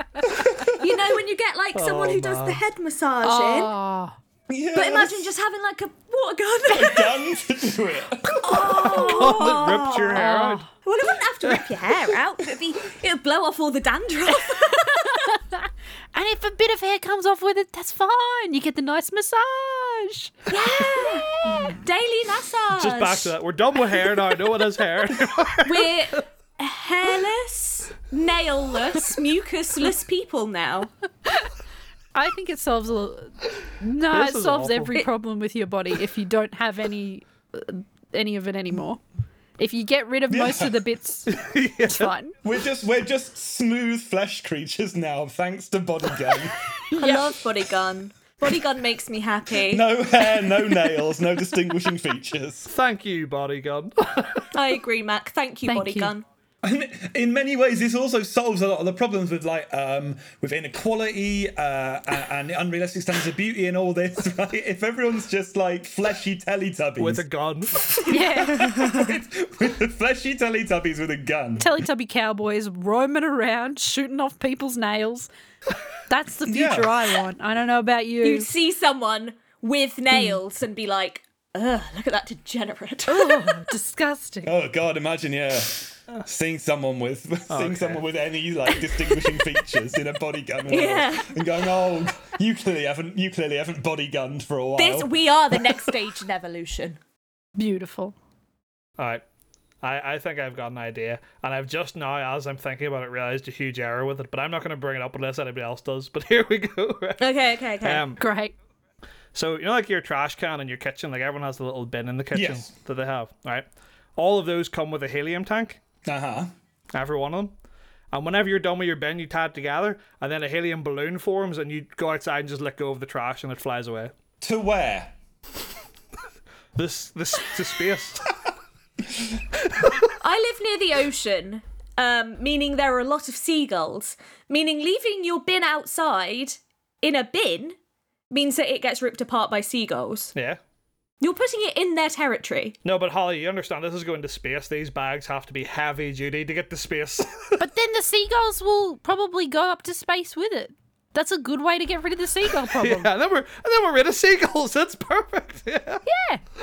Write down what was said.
you know when you get like Oh, someone who does the head massage in, Oh, but Yeah. imagine just having like a water gun. done to do it. that ripped your hair out well, it wouldn't have to rip your hair out. It'd be it'd blow off all the dandruff. and if a bit of hair comes off with it, that's fine. You get the nice massage. yeah. Daily massage. just back to that we're done with hair now no one has hair We're hairless, nailless, mucusless people now. I think it solves a l- no, it This is solves awful. every problem with your body if you don't have any uh, any of it anymore. If you get rid of most of the bits, it's fine. We're just we're just smooth flesh creatures now, thanks to body gun. I love body gun. Body gun makes me happy. No hair, no nails, no distinguishing features. thank you body gun I agree, Mac. Thank you, Thank body you. gun. And in many ways, this also solves a lot of the problems with like um with inequality uh, a- and unrealistic standards of beauty and all this. Right? If everyone's just like fleshy Teletubbies with a gun Yeah, with fleshy Teletubbies with a gun. Teletubby cowboys roaming around, shooting off people's nails. That's the Yeah. future I want. I don't know about you. You'd see someone with nails and be like, ugh, look at that degenerate. oh, disgusting. Oh God! Imagine, yeah, seeing someone with seeing someone with any like distinguishing features in a body gun, world Yeah. and going, "Oh, you clearly haven't you clearly haven't body gunned for a while." this, we are the next stage in evolution. Beautiful. All right. I, I think I've got an idea, and I've just now, as I'm thinking about it, realized a huge error with it. But I'm not going to bring it up unless anybody else does. But here we go. right? Okay, okay, okay. Um, Great. so you know, like your trash can in your kitchen, like everyone has the little bin in the kitchen Yes. that they have, right? All of those come with a helium tank, Uh huh. every one of them. And whenever you're done with your bin, you tie it together, and then a helium balloon forms, and you go outside and just let go of the trash, and it flies away. To where? This this to space. I live near the ocean, um, meaning there are a lot of seagulls, meaning leaving your bin outside in a bin means that it gets ripped apart by seagulls. yeah. You're putting it in their territory. No, but Holly, you understand this is going to space. These bags have to be heavy duty to get to space. But then the seagulls will probably go up to space with it. That's a good way to get rid of the seagull problem. Yeah, and then we're and then we're rid of seagulls. That's perfect. Yeah.